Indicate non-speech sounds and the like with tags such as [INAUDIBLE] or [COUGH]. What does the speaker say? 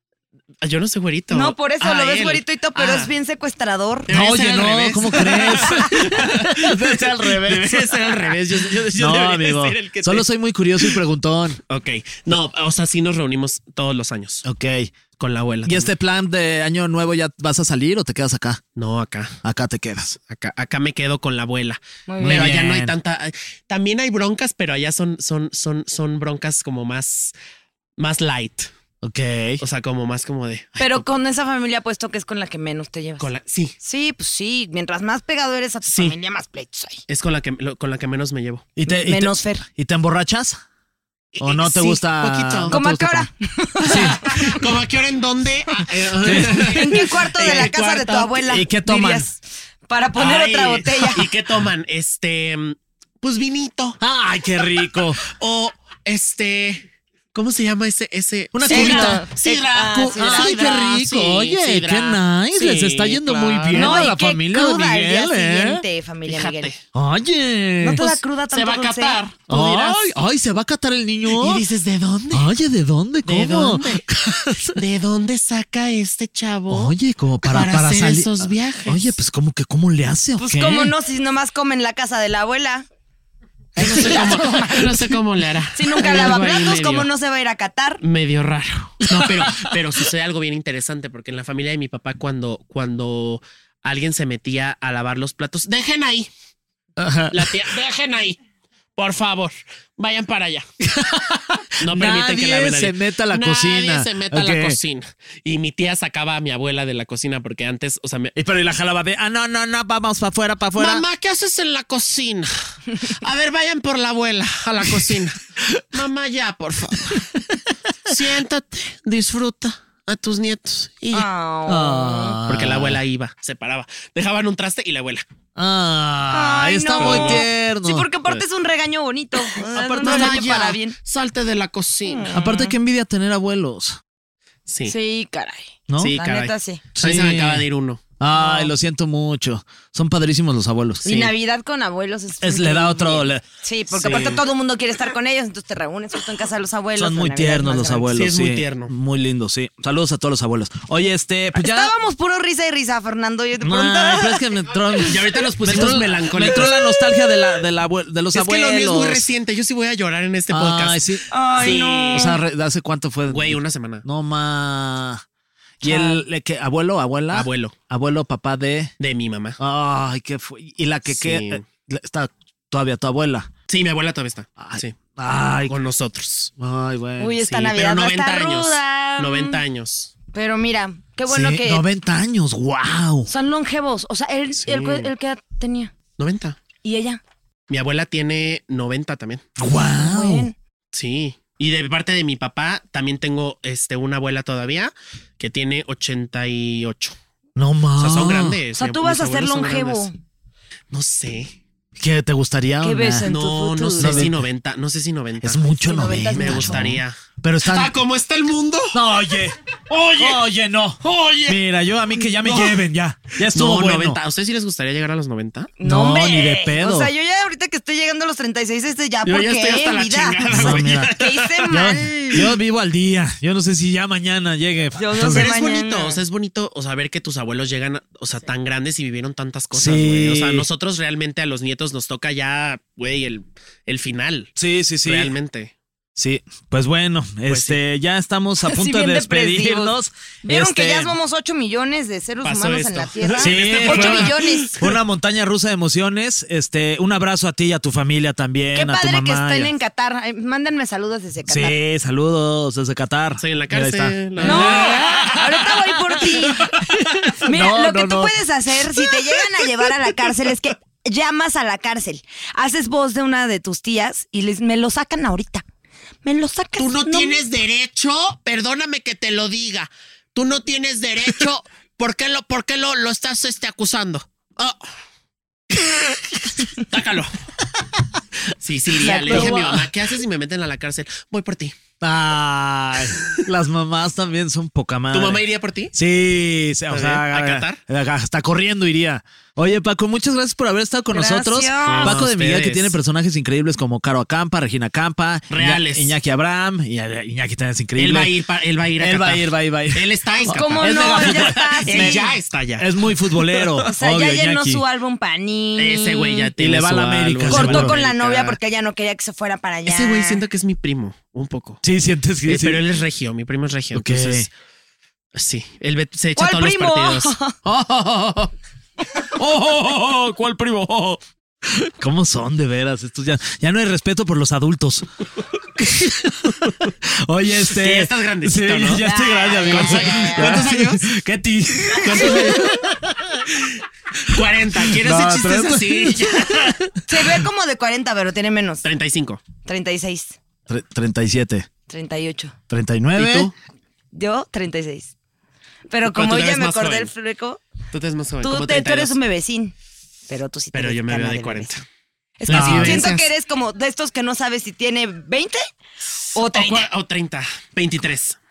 Ah, Yo no soy güerito. No, por eso Ah, lo ves él. güerito y todo, pero Ah. es bien secuestrador. Debería No, ser oye, al no, revés. ¿cómo crees? [LAUGHS] Debe ser al revés. Debería ser al revés. Yo, yo- yo No, debería amigo. ser el que Solo te- soy muy curioso y preguntón. Ok. No, o sea, sí nos reunimos todos los años Ok. con la abuela. ¿Y este plan de año nuevo ya vas a salir o te quedas acá? No, acá. Acá te quedas. Acá, acá me quedo con la abuela. Muy Pero bien. allá no hay bien. tanta. También hay broncas, pero allá son, son, son, son broncas como más, más light. Ok. O sea, como más como de. ay, Pero con esa familia apuesto que es con la que menos te llevas. con la- sí, Sí, pues sí. Mientras más pegado eres a tu Sí. familia, más pleitos hay. es con la que lo- con la que menos me [LAUGHS] llevo. ¿Y te, y te- Menos Fer. ¿y te emborrachas? ¿O no te Sí, gusta? poquito. no te ¿Cómo a gusta qué hora? tomar? Sí. ¿Cómo a qué hora en [LAUGHS] dónde? Ah, eh, ¿En qué cuarto de [LAUGHS] ¿En la el casa de tu cuarto? abuela? ¿Y qué toman? dirías, para poner Ay, otra botella. [LAUGHS] ¿Y qué toman? Este, pues vinito. Ay, qué rico. [LAUGHS] O este, ¿cómo se llama ese? ese? Una Sidra. cubita. Sidra. Ah, Cu- sidra. Ay, qué sidra, rico. sí, Oye, sidra. qué nice. Les Sí, está yendo muy claro. bien no, a y la qué familia de cruda al día Miguel, ¿eh? siguiente, familia Fíjate. Miguel. Oye. No te da Pues, cruda tanto se va a dulce? catar. Tú Ay, dirás, ay, se va a catar el niño. Y dices, ¿de dónde? Oye, ¿de dónde? ¿Cómo? ¿De [LAUGHS] dónde? ¿De dónde saca este chavo? Oye, como para, Para para, hacer salir. esos viajes. Oye, pues como que cómo le hace, o Pues qué? cómo no, si nomás come en la casa de la abuela. Ay, no, [LAUGHS] sé cómo, no sé cómo le hará. Si nunca Algo lava ahí platos, medio- pues, ¿cómo no se va a ir a Qatar? medio raro. [LAUGHS] No, pero, pero sucede algo bien interesante, porque en la familia de mi papá, cuando, cuando alguien se metía a lavar los platos, dejen ahí. Ajá. La tía, dejen ahí. Por favor, vayan para allá. No permiten que Nadie laven a se meta a la Nadie cocina. se meta a Ok. la cocina. Y mi tía sacaba a mi abuela de la cocina porque antes, o sea, me- Y pero y la jalaba de, ah, no, no, no, vamos para afuera, para afuera. Mamá, ¿qué haces en la cocina? A ver, vayan por la abuela a la [LAUGHS] cocina. Mamá, ya, por favor. Siéntate, disfruta a tus nietos. Y ya. Ah. Porque la abuela iba, se paraba. Dejaban un traste y la abuela. Ah, Ay, está no. muy tierno. Ah, Sí, porque aparte es un regaño [LAUGHS] bonito. Aparte "Mamá, ya, para bien. Salte de la cocina. Pues, Aparte, qué envidia tener abuelos, Sí. Sí, caray. ¿no? Sí, La caray. neta, sí. A mí se Sí. me acaba de ir uno. Ay, lo siento mucho. Son padrísimos los abuelos. Y Navidad con abuelos es. Es- le da otro- increíble. le- Sí, porque Sí. aparte todo el mundo quiere estar con ellos, entonces te reúnes justo en casa de los abuelos. Son la muy Navidad tiernos más los grande. abuelos. Sí, es muy tierno. Muy lindo, sí. Saludos a todos los abuelos. Oye, este, pues ya. Estábamos puro risa y risa, Fernando. Yo te Nah, preguntaba. pero es que me entró. Y ahorita nos pusimos me entró- melancólicos. Me entró la nostalgia de, la, de, la abue- de los es abuelos. que lo mío es muy reciente. Yo sí voy a llorar en este podcast. Ay, sí. Ay, Sí. no. O sea, re- ¿hace cuánto fue? Güey, una semana. No ma. Y el le- que abuelo, abuela. Abuelo. Abuelo, papá de. De mi mamá. Ay, qué fue. Y la que, Sí. que- eh, la- está todavía tu abuela. Sí, mi abuela todavía está. Ay, Sí. Ay, Con nosotros. ay, [LAUGHS] güey. Uy, esta Sí, Navidad va a estar años. ruda. 90 años. Pero mira, qué bueno Sí, que. 90 años, wow. Son longevos. O sea, él, él, él que tenía. 90. ¿Y ella? Mi abuela tiene 90 también. ¡Wow! Sí. Y de parte de mi papá también tengo este, una abuela todavía que tiene 88. No O mames. sea, son grandes. O sea, Mi- tú vas mis a ser abuelos son longevo. grandes. No sé. ¿Qué te gustaría? ¿Qué una- ves en- tu No, no sé futuro. si 90. No sé si 90. Es mucho Sí, 90 90. es Me mucho. gustaría. Pero están. Ah, ¿cómo está el mundo? No, oye. Oye. Oye, no. Oye. Mira, yo a mí que ya me lleven, ya. Ya estuvo No, bueno. 90. ¿A ustedes sí les gustaría llegar a los 90? No, ni de pedo. O sea, yo ya ahorita que estoy llegando a los 36, este ya, Yo porque ya estoy hasta la vida. [LAUGHS] chingada, güey. No, mira. [LAUGHS] ¿Qué hice mal? Yo, yo vivo al día. Yo no sé si ya mañana llegue. Yo no Entonces, Pero es mañana. bonito, o sea, es bonito o saber que tus abuelos llegan, o sea, tan grandes y vivieron tantas cosas, Sí. güey. O sea, nosotros realmente a los nietos nos toca ya, güey, el, el final. Sí, sí, sí. Realmente. Sí, pues bueno, Pues este, ya estamos [LAUGHS] a Sí, punto bien de depresivos. despedirnos. ¿Vieron que Este, ya somos 8 millones de seres pasó humanos en esto. la Tierra? Sí, Este 8 fue una- [LAUGHS] millones. Una montaña rusa de emociones. Este, un abrazo a ti y a tu familia también, Qué a tu padre que mamá. estén y a- en Qatar. Ay, Mándenme saludos desde Qatar. Sí, saludos desde Qatar. Estoy en la Mira, ahí está. cárcel. [LAUGHS] No, ahorita voy por ti. Mira, No, lo que no, tú no. puedes hacer si te llegan a llevar a la cárcel es que llamas a la cárcel, haces voz de una de tus tías y les, me lo sacan ahorita. Me lo sacan. Tú no, tienes derecho, perdóname que te lo diga. Tú no [LAUGHS] tienes derecho. ¿Por qué lo, por qué lo, lo estás este, acusando? [LAUGHS] Ah. Sácalo. Sí, sí, ya le dije a mi mamá, ¿qué haces si me meten a la cárcel? Voy por ti. Ay, [LAUGHS] las mamás también son poca madre. ¿Tu mamá iría por ti? Sí, se- o ¿A sea, ver? ¿A Qatar? a- Hasta corriendo iría. Oye, Paco, muchas gracias por haber estado con Gracias. nosotros. Ah, Paco de ustedes. Miguel, que tiene personajes increíbles como Caro Acampa, Regina Acampa, Iña- Reales. Iñaki Abraham, y a- Iñaki también es increíble. Él va a ir, pa- él va a ir a Él va a Qatar. ir, va a ir, va a ir. Él está en Qatar. ¿Cómo Es no? mega Ya [LAUGHS] está. Él sí. ya está ya. Es muy futbolero. [LAUGHS] O sea, obvio, ya llenó Iñaki. su álbum Panini. Ese güey ya Y tiene le va su a la álbum, América, se va a seguro. Cortó con la América. novia porque ella no quería que se fuera para allá. Ese güey siento que es mi primo, un poco. Sí, sientes que Eh, sí. Pero él es regio, mi primo es regio. Ok. Entonces, sí, él ve- se echa ¿Cuál todos primo? los [LAUGHS] partidos. Oh, oh, oh, oh. Oh, oh, oh, ¿Cuál primo? Oh, oh. ¿Cómo son de veras? Estos ya, ya no hay respeto por los [LAUGHS] adultos. Oye, este. Sí, ya estás grandecito, ¿no? Ya estoy grande, amigo. Ay, [LAUGHS] ay, ay. ¿Cuántos años? Katy. ¿Cuántos años? 40, ¿quieres No, hacer chistes treinta. [LAUGHS] así? Se ve como de 40, pero tiene menos. 35. 36, Tre- 37, 38. 39. ¿Y tú? Yo, 36. Pero Pero tú como te ya ves me más acordé joven. el fleco, Tú te ves más joven, tú, como te- tú 32. eres un bebecín. Pero tú sí te Pero ves yo me cana veo de bebé. 40. Es que Las sí, siento vivencias. que eres como de estos que no sabes si tiene 20 o O, 30. cua- o 30, 23.